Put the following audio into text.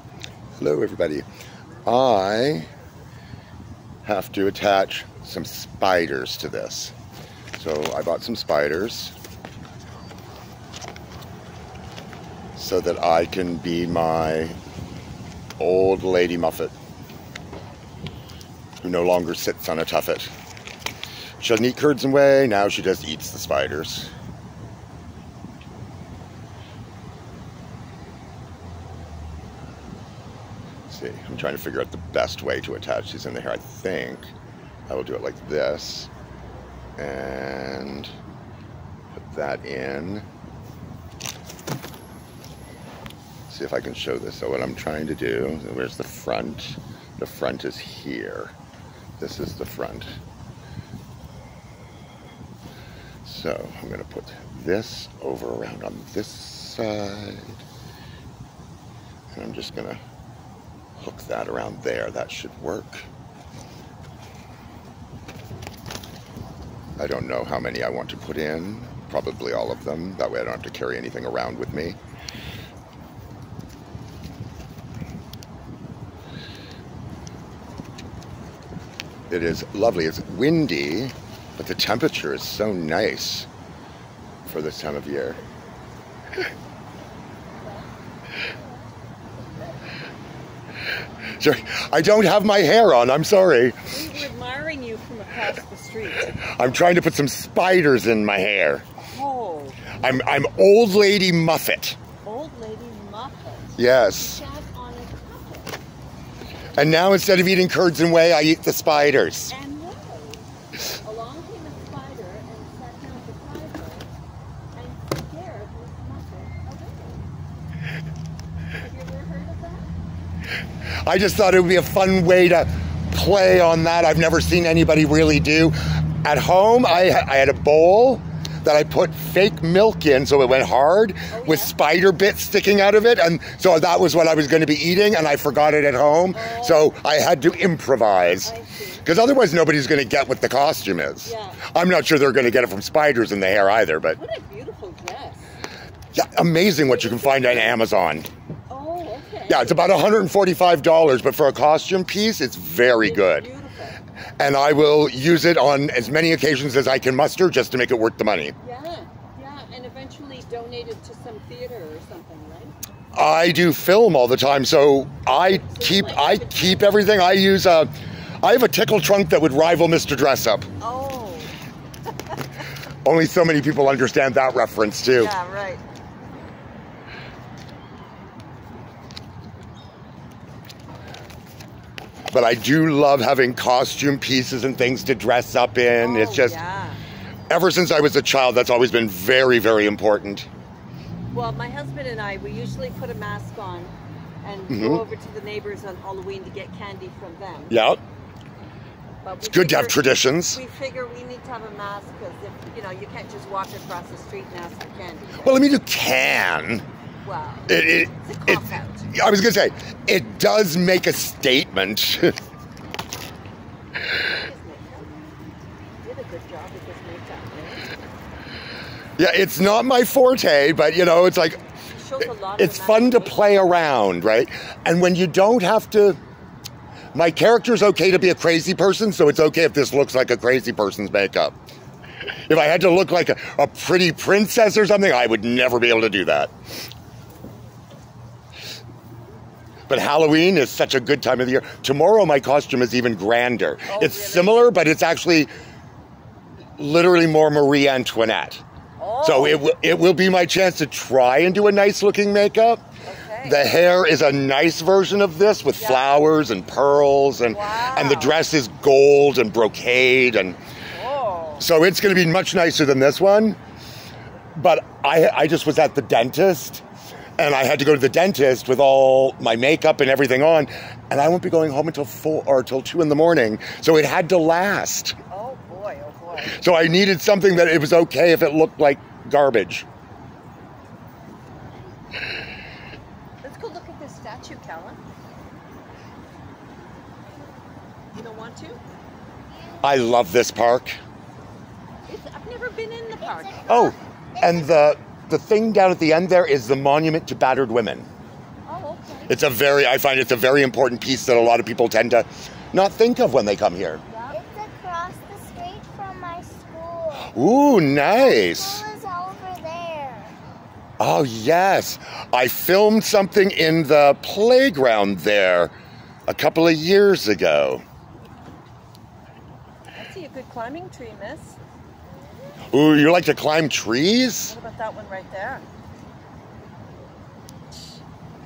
Hello, everybody. I have to attach some spiders to this. So I bought some spiders so that I can be my old lady Muffet who no longer sits on a tuffet. She doesn't eat curds and whey, now she just eats the spiders. see. I'm trying to figure out the best way to attach these in the hair. I think I will do it like this and put that in. See if I can show this. So what I'm trying to do, where's the front? The front is here. This is the front. So I'm going to put this over around on this side. And I'm just going to hook that around there. That should work. I don't know how many I want to put in. Probably all of them. That way I don't have to carry anything around with me. It is lovely. It's windy, but the temperature is so nice for this time of year. Sorry, I don't have my hair on. I'm sorry. We were admiring you from across the street. I'm trying to put some spiders in my hair. Oh, I'm I'm old lady Muffet. old lady Muffet. Yes. Sat on a. And now instead of eating curds and whey, I eat the spiders. And lo, along came a spider and sat down beside her and scared Miss Muffet away. Have you ever heard of that? I just thought it would be a fun way to play on that. I've never seen anybody really do. At home, I, I had a bowl that I put fake milk in so it went hard Oh, with yeah? spider bits sticking out of it. And so that was what I was going to be eating, and I forgot it at home. Oh. So I had to improvise. Because otherwise, nobody's going to get what the costume is. Yeah. I'm not sure they're going to get it from spiders in the hair either, but What a beautiful dress. yeah, amazing what you can find on Amazon. Oh. Yeah, it's about $145, but for a costume piece, it's very It's good. Beautiful. And I will use it on as many occasions as I can muster just to make it worth the money. Yeah, yeah, and eventually donate it to some theater or something, right? I do film all the time, so I keep I keep everything. I use a I have a tickle trunk that would rival Mr. Dressup. Oh, Only so many people understand that reference too. yeah, right. But I do love having costume pieces and things to dress up in. it's Oh, just yeah. ever since I was a child, that's always been very, very important. Well, my husband and I, we usually put a mask on and Mhm. go over to the neighbors on Halloween to get candy from them. Yeah, But it's good to have traditions. We figure we need to have a mask because you know you can't just walk across the street and ask for candy. Well, I mean you can. It, it, It's a it. I was gonna say it does make a statement. His makeup. Did a good job with his makeup. right? yeah, it's not my forte, but you know, it's like It shows a lot it's fun to play around, right? And when you don't have to. My character's okay to be a crazy person, so it's okay if this looks like a crazy person's makeup. If I had to look like a, a pretty princess or something, I would never be able to do that. But Halloween is such a good time of the year. Tomorrow, my costume is even grander. Oh, it's really? similar, but it's actually literally more Marie Antoinette. Oh, So it, oh. w- it will be my chance to try and do a nice looking makeup. okay. The hair is a nice version of this with Yeah. flowers and pearls, and and the dress is gold and brocade, and oh. so it's going to be much nicer than this one. But I I just was at the dentist, and I had to go to the dentist with all my makeup and everything on, and I won't be going home until four or till two in the morning. So it had to last. Oh boy, oh boy. So I needed something that it was okay if it looked like garbage. Let's go look at this statue, Callan. You don't want to? I love this park. It's, I've never been in the park. Oh, and the the thing down at the end there is the monument to battered women. Oh, okay. It's a very, I find it's a very important piece that a lot of people tend to not think of when they come here. Yep. It's across the street from my school. Ooh, nice. School is over there. Oh, yes. I filmed something in the playground there a couple of years ago. I see a good climbing tree, miss. Ooh, you like to climb trees? That one right there?